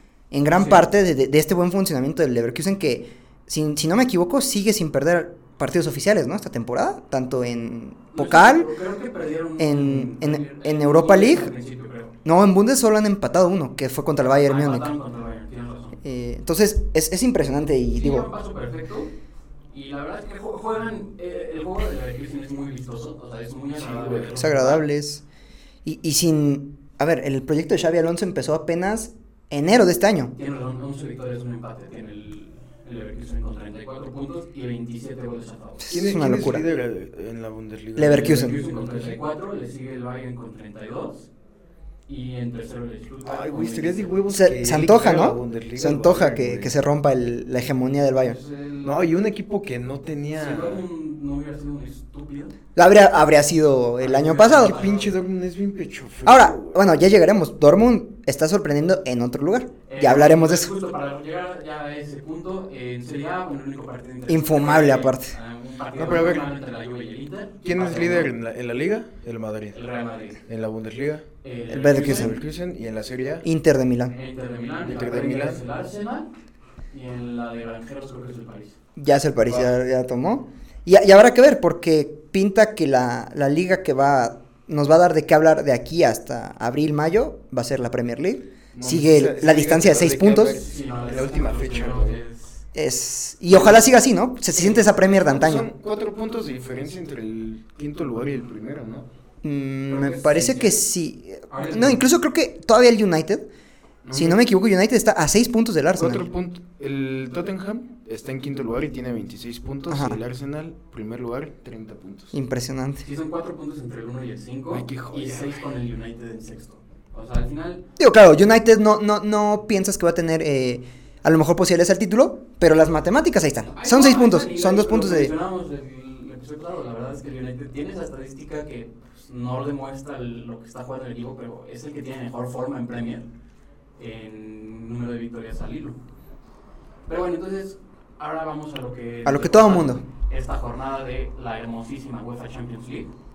en gran Sí. parte de, de- de este buen funcionamiento del Leverkusen que, si, si no me equivoco, sigue sin perder partidos oficiales, ¿no? Esta temporada, tanto en No sé, Pokal, pero creo que perdieron en- en- perdieron- en Europa al League, principio, creo. no, en Bundes solo han empatado uno, que fue contra el Bayern Ah, Múnich. empataron contra el Bayern, tienes razón. Eh, entonces, es, es impresionante y Sí, lleva un digo, paso perfecto. Y la verdad es que ju- juegan. eh, el juego de la Leverkusen es muy vistoso. O sea, es muy agradable. güey, verlo. es agradables. Y, y sin. A ver, el proyecto de Xavi Alonso empezó apenas enero de este año. Tiene razón, 11 victorias, un empate. Tiene el, el Leverkusen con 34 puntos y 27 goles a favor. ¿Quién- es una quién locura. líder eh, en la Bundesliga? Leverkusen. Leverkusen con 34, le sigue el Bayern con 32. Y en tercero el Stuttgart. Ay, con güey, estarías de 27. huevos. Se, que se antoja, le quitara la ¿no? Bundesliga Se al antoja Bayern, que, güey. que se rompa el- la hegemonia del Bayern. Entonces, el- No, y un equipo que no Si tenía. Dortmund no hubiera sido un estúpido. Habría, habría sido el año Qué pasado. pinche Dortmund es bien pecho frío, Ahora, güey. bueno, ya llegaremos. Dortmund está sorprendiendo en otro lugar. Eh, Ya hablaremos de eso. Justo para llegar ya a ese punto, eh, sería un único partido interesante. Infumable, aparte. Ah, un partido No, pero a ver. infumable entre la Juve y el Inter. ¿Quién es Pasa líder uno, en la, en la liga? El Madrid. El Real Madrid. Eh, En la Bundesliga. El El Leverkusen. Leverkusen y en la Serie A. Inter de Milán. El Inter de Milán. Inter la de Premier Milán. es El Arsenal. Y en la de Granjeros creo que es el París. Ya es el París, ya, ya tomó. Y, y habrá que ver, porque pinta que la, la liga que va nos va a dar de qué hablar de aquí hasta abril, mayo, va a ser la Premier League. No, Sigue esa- el- esa la liga distancia de te seis da de qué puntos. hablar. Sí, no, La es- última fecha, no, güey. es- Es, y ojalá siga así, ¿no? Se, se siente esa Premier de antaño. Son cuatro puntos de diferencia entre el quinto lugar y el primero, ¿no? Mm, creo me que sí, parece sí. que sí. Ahora es No, el- incluso creo que todavía el United, si no me equivoco, United está a seis puntos del Cuatro Arsenal. puntos. El Tottenham está en quinto lugar y tiene 26 puntos. Ajá. Y el Arsenal, primer lugar, 30 puntos. Impresionante. Sí, son cuatro puntos entre el 1 y el 5. Ay, qué joya, Y 6 güey. con el United en sexto. O O sea, al final, Digo, claro, United no, no, no piensas que va a tener eh, a lo mejor posibilidades al título, pero las matemáticas ahí están. Ahí Son está, seis ahí puntos, está, y son lo- dos lo puntos de... mencionamos el- el episodio pasado, La verdad es que el United tiene esa estadística que pues, no demuestra el- lo que está jugando el equipo, pero es el que tiene mejor forma en Premier en número de victorias al hilo. Pero bueno, entonces ahora vamos a lo que... A lo que todo mundo. Esta jornada de la hermosísima UEFA Champions League.